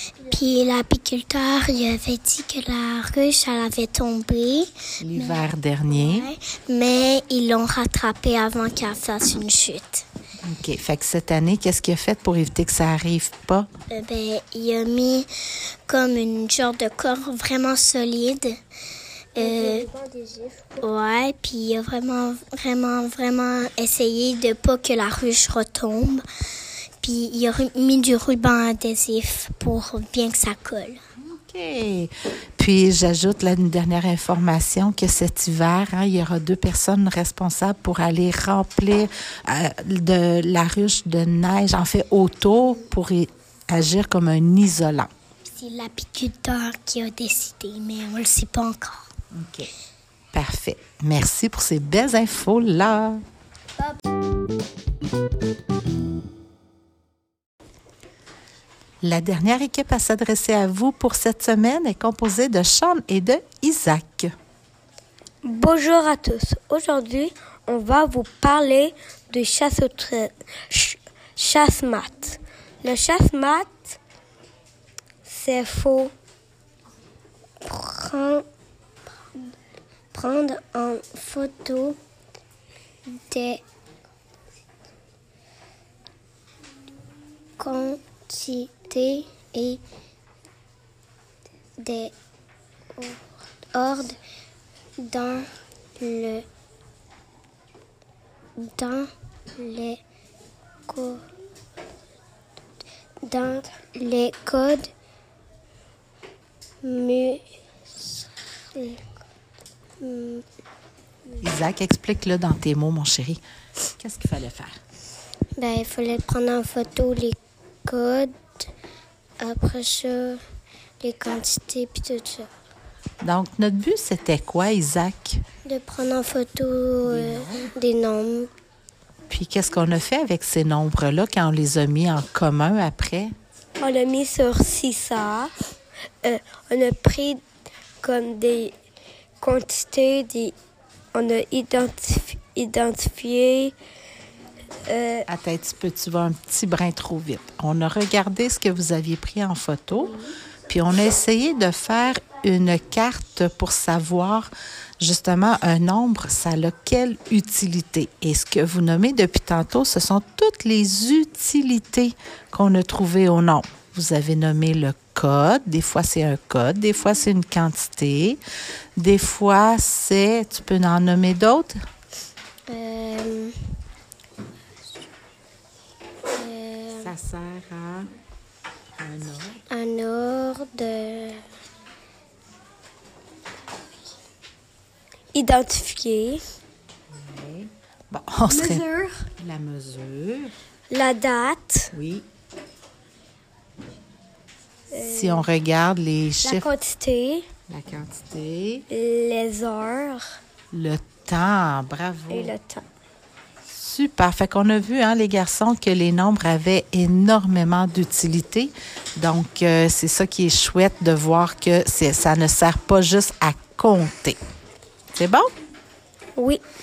Puis l'apiculteur, il avait dit que la ruche, elle avait tombé, L'hiver dernier. ouais, mais ils l'ont rattrapée avant qu'elle fasse une chute. OK. Fait que cette année, qu'est-ce qu'il a fait pour éviter que ça arrive pas? Euh, ben, il a mis comme une genre de corps vraiment solide. Euh, ouais, puis il a vraiment, vraiment, vraiment essayé de pas que la ruche retombe. Puis il a mis du ruban adhésif pour bien que ça colle. OK. Puis, j'ajoute là une dernière information que cet hiver, hein, il y aura deux personnes responsables pour aller remplir euh, de la ruche de neige, en fait, autour pour y agir comme un isolant. C'est l'apiculteur qui a décidé, mais on le sait pas encore. OK. Parfait. Merci pour ces belles infos-là. La dernière équipe à s'adresser à vous pour cette semaine est composée de Sean et de Isaac. Bonjour à tous. Aujourd'hui, on va vous parler de chasse chasse-mat. Le chasse-mat, c'est faut Prends- prendre en photo des quantités et des ordres dans le dans les co- dans les codes mu- Isaac, explique-le dans tes mots, mon chéri. Qu'est-ce qu'il fallait faire? Ben, il fallait prendre en photo les codes, après ça, les quantités, puis tout ça. Donc, notre but, c'était quoi, Isaac? De prendre en photo euh, des nombres. Puis, qu'est-ce qu'on a fait avec ces nombres-là quand on les a mis en commun après? On l'a mis sur CISA. Euh, on a pris comme des quantités, des, on a identifi- identifié. Euh, Attends un petit peu, tu vas un petit brin trop vite. On a regardé ce que vous aviez pris en photo, puis on a essayé de faire une carte pour savoir justement un nombre, ça a quelle utilité. Et ce que vous nommez depuis tantôt, ce sont toutes les utilités qu'on a trouvées au nombre. Vous avez nommé le code, des fois c'est un code, des fois c'est une quantité, des fois c'est, tu peux en nommer d'autres? Euh, euh, Ça sert à un ordre. un ordre de... identifié. Bon, on serait la mesure. La date, Oui. si on regarde les La chiffres, quantité, la quantité, les heures le temps, bravo. et le temps. Super. Fait qu'on a vu, hein, les garçons, que les nombres avaient énormément d'utilité. Donc, euh, c'est ça qui est chouette de voir que ça ne sert pas juste à compter. C'est bon? Oui,